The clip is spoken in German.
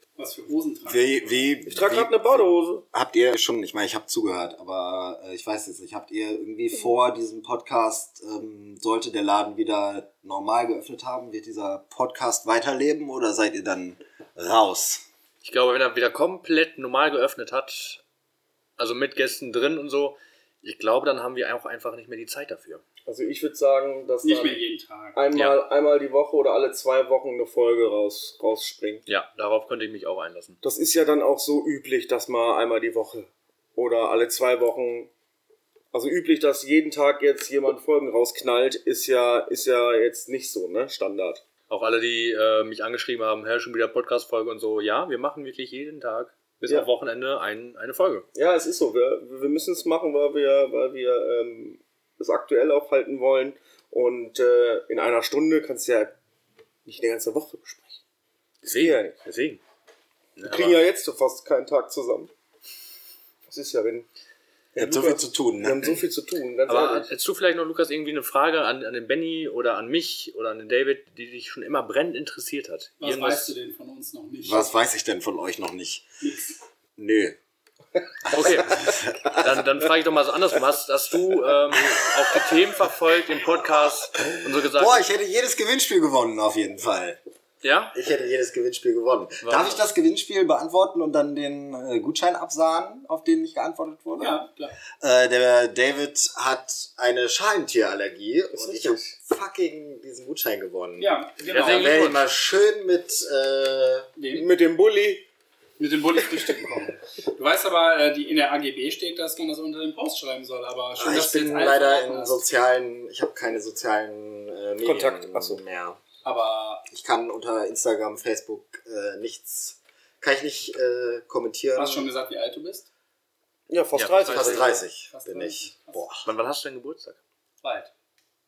Was für Hosen tragen. Wie, wie, Ich trage wie- gerade eine Badehose. Habt ihr schon, ich meine, ich habe zugehört, aber äh, ich weiß jetzt nicht, habt ihr irgendwie vor diesem Podcast, ähm, sollte der Laden wieder normal geöffnet haben, wird dieser Podcast weiterleben oder seid ihr dann raus? Ich glaube, wenn er wieder komplett normal geöffnet hat, also mit Gästen drin und so, ich glaube, dann haben wir auch einfach nicht mehr die Zeit dafür. Also ich würde sagen, dass Nicht dann mehr jeden Tag. einmal, einmal die Woche oder alle zwei Wochen eine Folge raus, rausspringt. Ja, darauf könnte ich mich auch einlassen. Das ist ja dann auch so üblich, dass mal einmal die Woche oder alle zwei Wochen. Also üblich, dass jeden Tag jetzt jemand Folgen rausknallt, ist ja, ist ja jetzt nicht so, ne? Standard. Auch alle, die äh, mich angeschrieben haben, Herr, schon wieder Podcast-Folge und so. Ja, wir machen wirklich jeden Tag bis Ja. auf Wochenende ein, eine Folge. Ja, es ist so. Wir, wir müssen es machen, weil wir, weil wir ähm, es aktuell aufhalten wollen. Und äh, in einer Stunde kannst du ja nicht eine ganze Woche besprechen. Deswegen. Deswegen. Wir kriegen ja jetzt so fast keinen Tag zusammen. Das ist ja, wenn. Ihr habt so viel zu tun, Wir haben ne? so viel zu tun, ganz Aber ehrlich. Ah, hättest du vielleicht noch, Lukas, irgendwie eine Frage an, an den Benny oder an mich oder an den David, die dich schon immer brennend interessiert hat? Was Irgendwas- weißt du denn von uns noch nicht? Was weiß ich denn von euch noch nicht? Nix. Nö. Okay, dann, dann frage ich doch mal so andersrum. Hast, hast du ähm, auch die Themen verfolgt im Podcast und so gesagt? Boah, ich hätte jedes Gewinnspiel gewonnen, auf jeden Fall. ja? Ich hätte jedes Gewinnspiel gewonnen. Darf ich das Gewinnspiel beantworten und dann den äh, Gutschein absahen, auf den nicht geantwortet wurde? Ja, klar. Äh, der David hat eine Schalentierallergie und ich habe richtig. fucking diesen Gutschein gewonnen. Ja, genau. Deswegen- Dann werde ich mal schön mit. Äh, Wem? Mit dem Bulli. Mit dem Bulli frühstücken kommen. Du weißt aber, äh, die, in der AGB steht, dass man das unter den Post schreiben soll, aber schön, Ah, ich dass du bin jetzt alle leider verraten in hast. sozialen. Ich habe keine sozialen äh, Medien Kontakt, ach so. mehr. Aber Ich kann unter Instagram, Facebook äh, nichts. Kann ich nicht äh, kommentieren. du hast schon gesagt, wie alt du bist? Ja, fast Ja, 30. Fast 30 Fast bin 30. ich. Boah, Wann, wann hast du denn Geburtstag? Bald.